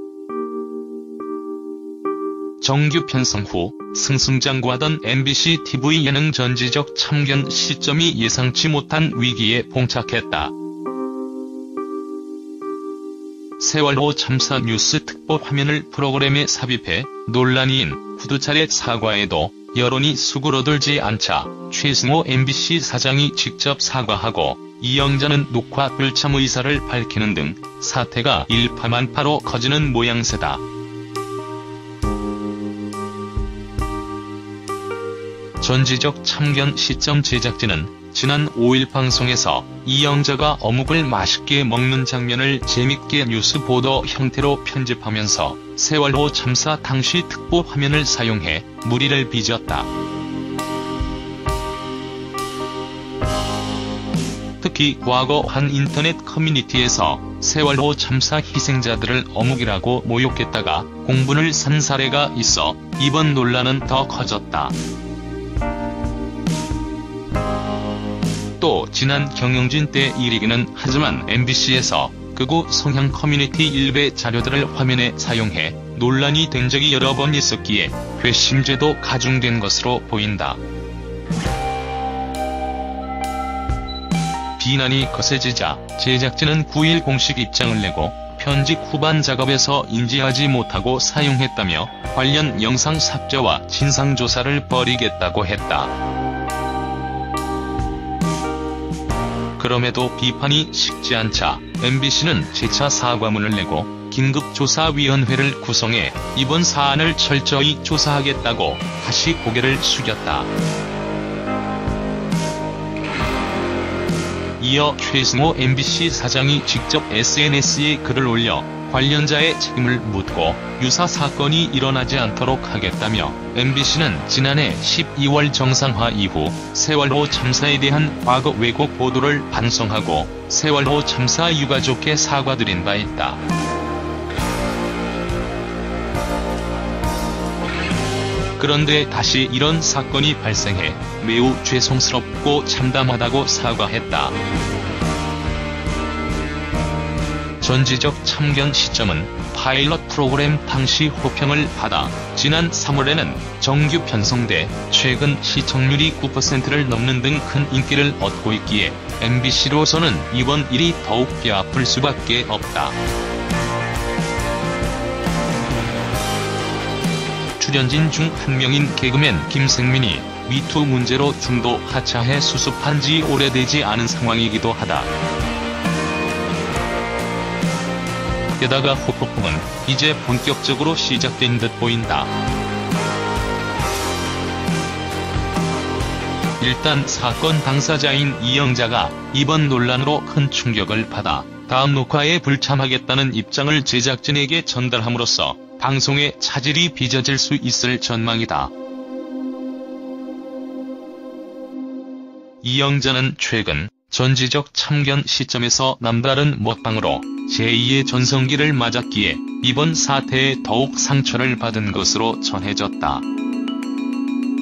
정규 편성 후 승승장구하던 MBC TV 예능 전지적 참견 시점이 예상치 못한 위기에 봉착했다. 세월호 참사 뉴스 특보 화면을 프로그램에 삽입해 논란이인 후두 차례 사과에도 여론이 수그러들지 않자 최승호 MBC 사장이 직접 사과하고 이영자는 녹화 불참 의사를 밝히는 등 사태가 일파만파로 커지는 모양새다. 전지적 참견 시점 제작진은 지난 5일 방송에서 이영자가 어묵을 맛있게 먹는 장면을 재밌게 뉴스 보도 형태로 편집하면서 세월호 참사 당시 특보 화면을 사용해 무리를 빚었다. 특히 과거 한 인터넷 커뮤니티에서 세월호 참사 희생자들을 어묵이라고 모욕했다가 공분을 산 사례가 있어 이번 논란은 더 커졌다. 또 지난 경영진 때 일이기는 하지만 MBC에서 극우 성향 커뮤니티 일베 자료들을 화면에 사용해 논란이 된 적이 여러 번 있었기에 괘씸죄도 가중된 것으로 보인다. 비난이 거세지자 제작진은 9일 공식 입장을 내고 편집 후반 작업에서 인지하지 못하고 사용했다며 관련 영상 삭제와 진상조사를 벌이겠다고 했다. 그럼에도 비판이 식지 않자 MBC는 재차 사과문을 내고 긴급조사위원회를 구성해 이번 사안을 철저히 조사하겠다고 다시 고개를 숙였다. 이어 최승호 MBC 사장이 직접 SNS에 글을 올려 관련자의 책임을 묻고 유사 사건이 일어나지 않도록 하겠다며 MBC는 지난해 12월 정상화 이후 세월호 참사에 대한 과거 왜곡 보도를 반성하고 세월호 참사 유가족께 사과드린 바 있다. 그런데 다시 이런 사건이 발생해 매우 죄송스럽고 참담하다고 사과했다. 전지적 참견 시점은 파일럿 프로그램 당시 호평을 받아 지난 3월에는 정규 편성돼 최근 시청률이 9%를 넘는 등 큰 인기를 얻고 있기에 MBC로서는 이번 일이 더욱 뼈아플 수밖에 없다. 출연진 중 한 명인 개그맨 김생민이 미투 문제로 중도 하차해 수습한 지 오래되지 않은 상황이기도 하다. 게다가 후폭풍은 이제 본격적으로 시작된 듯 보인다. 일단 사건 당사자인 이영자가 이번 논란으로 큰 충격을 받아 다음 녹화에 불참하겠다는 입장을 제작진에게 전달함으로써 방송의 차질이 빚어질 수 있을 전망이다. 이영자는 최근 전지적 참견 시점에서 남다른 먹방으로 제2의 전성기를 맞았기에 이번 사태에 더욱 상처를 받은 것으로 전해졌다.